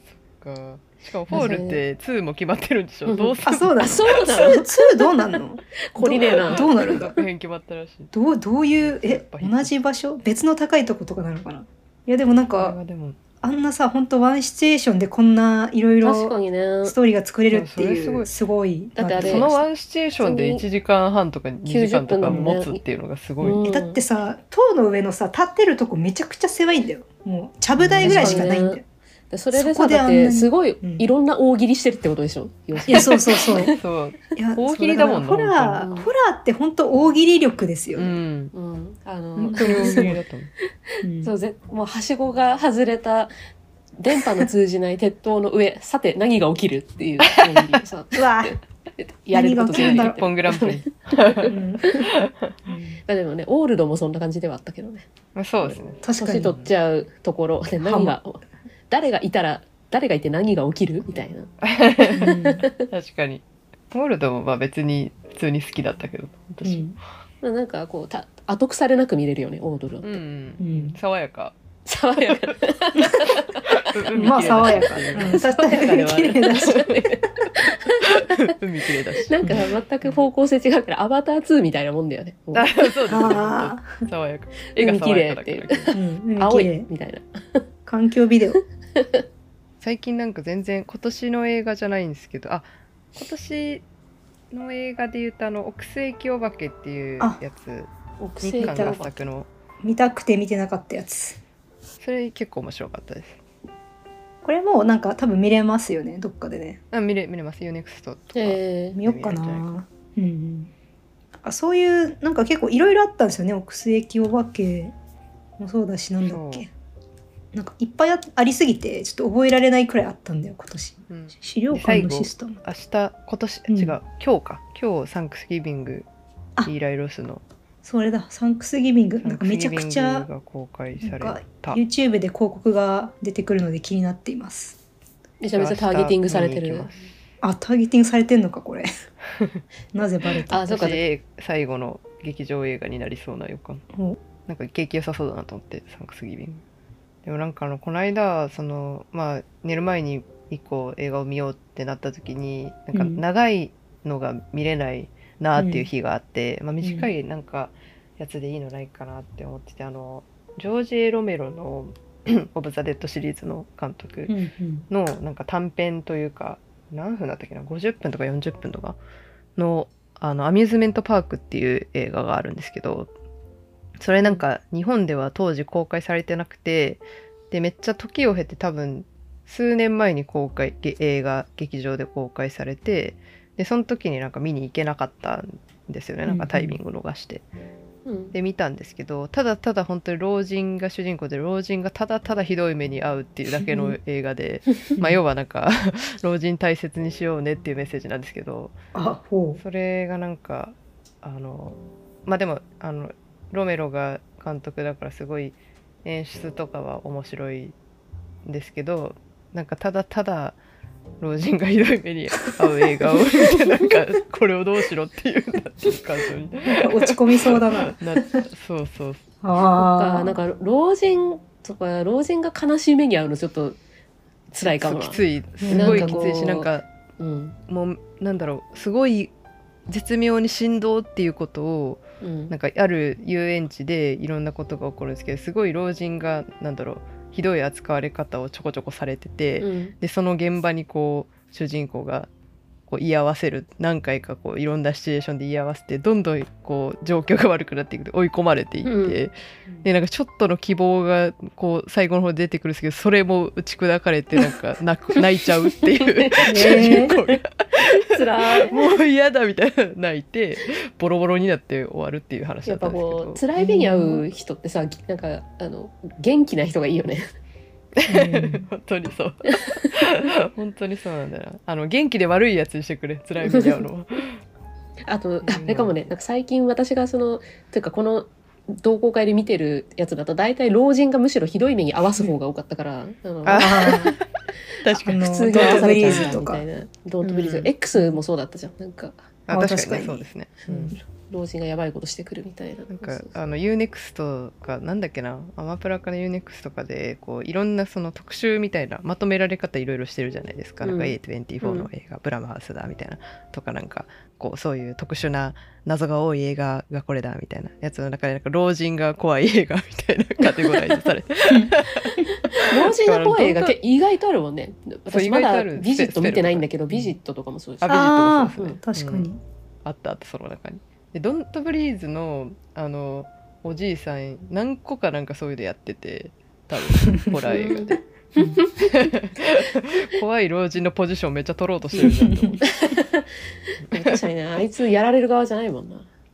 かしかもフォールって2も決まってるんでしょ、うんどうすあそうだあ、そうツなーの。ツーどうなんの 懲りねえな。どうなるんだ続編決まったらしいどうどういうやっえぱり同じ場所別の高いとことかなのかないやでもなんこれかはでもあんなさ本当ワンシチュエーションでこんないろい確かろにね。ストーリーが作れるっていやそいれうすごいだってあれなそんのワンシチュエーションで普通1時間半とか2時間とか持つっていうのがすごい、 90分えだってさ塔の上のさ立ってるとこめちゃくちゃ狭いんだよもうちゃぶ台ぐらいしかないんだよ、でそれでそさ、こであだっんなにて、すごいうん、いろんな大喜利してるってことでしょ。要するいにやそうそうそう いそう、や大喜利だもんなそうからホラ本当にーホラーって本当大喜利力ですよ、うねん、うん。あの本、当に大喜利だと思う うんそうぜ、もう、はしごが外れた、電波の通じない鉄塔の上、さて、何が起きるっていう大喜利をさ、うわ、やれること全部や何が日っ起てる本グランプリうんまあでもね、オールドもそんな感じではあったけどね。まあそうですね確か年に取っちゃうところで何が、誰がいたら、誰がいて何が起きるみたいな。うん確かにゴールドもまあ別に普通に好きだったけど私まあなんかこう、た後腐れなく見れるよね、オールドう。ん、うんうん爽やか爽やか。まあ爽やか海綺麗だしうん確かに綺麗だし海綺麗だしなんか全く方向性違うから、アバター2みたいなもんだよね。こうあそうですねあ爽やか 絵が爽やかだか海らー、うん、海青綺い麗みたいな。環境ビデオ最近なんか全然今年の映画じゃないんですけどあ今年の映画で言うとあの「奥世紀お化け」っていうあやつ奥日性韓が合作の見たくて見てなかったやつそれ結構面白かったですこれもうなんか多分見れますよねどっかでねあ見れ見れますユネクストとか、えー見よっか見れるんじゃなうんうんあそういうなんか結構いろいろあったんですよね奥末きお化けもそうだしなんだっけなんかいっぱいあありすぎてちょっと覚えられないくらいあったんだよ今年うん、資料館のシステム明日今年、うん違う今日か今日サンクスギビングあイーライ・ロスのそれだサンクスギビングサなンんかクスめちギゃビンくグちゃが公開なさんれかた YouTube で広告が出てくるので気になっていますめちゃめちゃターゲティングされて明日見にる行き。ますあターゲティングされてんのかこれなぜバレたあ、そうか私。え最後の劇場映画になりそうな予感おなんか景気良さそうだなと思ってサンクスギビングでもなんかあのこの間そのまあ寝る前に一個映画を見ようってなった時になんかうん長いのが見れないなっていう日があって、まあ、短いなんかやつでいいのないかなって思っててあのジョージ・エロメロの 「オブ・ザ・デッド」シリーズの監督うんうんのなんか短編というか何分だったっけな50分とか40分とかのあのアミューズメントパークっていう映画があるんですけどそれなんか日本では当時公開されてなくてでめっちゃ時を経て多分数年前に公開げ映画劇場で公開されてでその時になんか見に行けなかったんですよねなんかタイミング逃して。うんで見たんですけどただただ本当に老人が主人公で老人がただただひどい目に遭うっていうだけの映画で まあ要はなんか 老人大切にしようねっていうメッセージなんですけどあほうそれがなんかあのまあでもあのロメロが監督だからすごい演出とかは面白いんですけどなんかただただ老人がひどい目に遭う映画を見てなんかこれをどうしろっていうんだっていう感情になんか落ち込みそうだなな そうそうあああ、なんか老人とか老人が悲しい目に遭うのちょっと辛いかもなそうきついすごいきついしななんんかかうんもうなんだろうすごい絶妙に振動っていうことをうんなんかある遊園地でいろんなことが起こるんですけどすごい老人がなんだろうひどい扱われ方をちょこちょこされてて、うんでその現場にこう主人公がこう居合わせる何回かこういろんなシチュエーションで居合わせてどんどんこう状況が悪くなっていく追い込まれていって、でなんかちょっとの希望がこう最後の方で出てくるんですけどそれも打ち砕かれてなんか泣く泣いちゃうっていう主人ね公が 辛いもう嫌だみたいな泣いてボロボロになって終わるっていう話だやっったぱんですけどこう。辛い目に遭う人ってさなんかあの元気な人がいいよね うん本当 にそう 本当にそうなんだよなあの元気で悪いやつにしてくれ辛い目に遭うのはあとあれかもねなんか最近私がそのというかこの同好会で見てるやつだと大体老人がむしろひどい目に合わす方が多かったから、あのああ確かにの普通にド合ンわトされブリちゃうーズなとみかたいなドントブリーズ、うん X もそうだったじゃんなんかああ確かに,、確かにそうですね、ううんん、老人がやばいことしてくるみたいななんそうかそうそうあの UNEXT がなんだっけなアマプラから UNEXT とかでこういろんなその特集みたいなまとめられ方いろいろしてるじゃないですか,、なんかうん A24 の映画、ブラムハウスだみたいなとかなんかこうそういう特殊な謎が多い映画がこれだみたいなやつの中でなんか老人が怖い映画みたいなカテゴライズさ れて老人が怖い映画け意外とあるもんね私意ま外とだあるビジット見てないんだけどスペビルとかジットとかもそうですあしビジットもそうですね確かうんに、あったあったその中にでドントブリーズのあのおじいさん何個かなんかそういうのやってて多分ホラー映 画でうん怖い老人のポジションめっちゃ取ろうとしてるじゃんと思って、でも確かにねあいつやられる側じゃないもんな、う、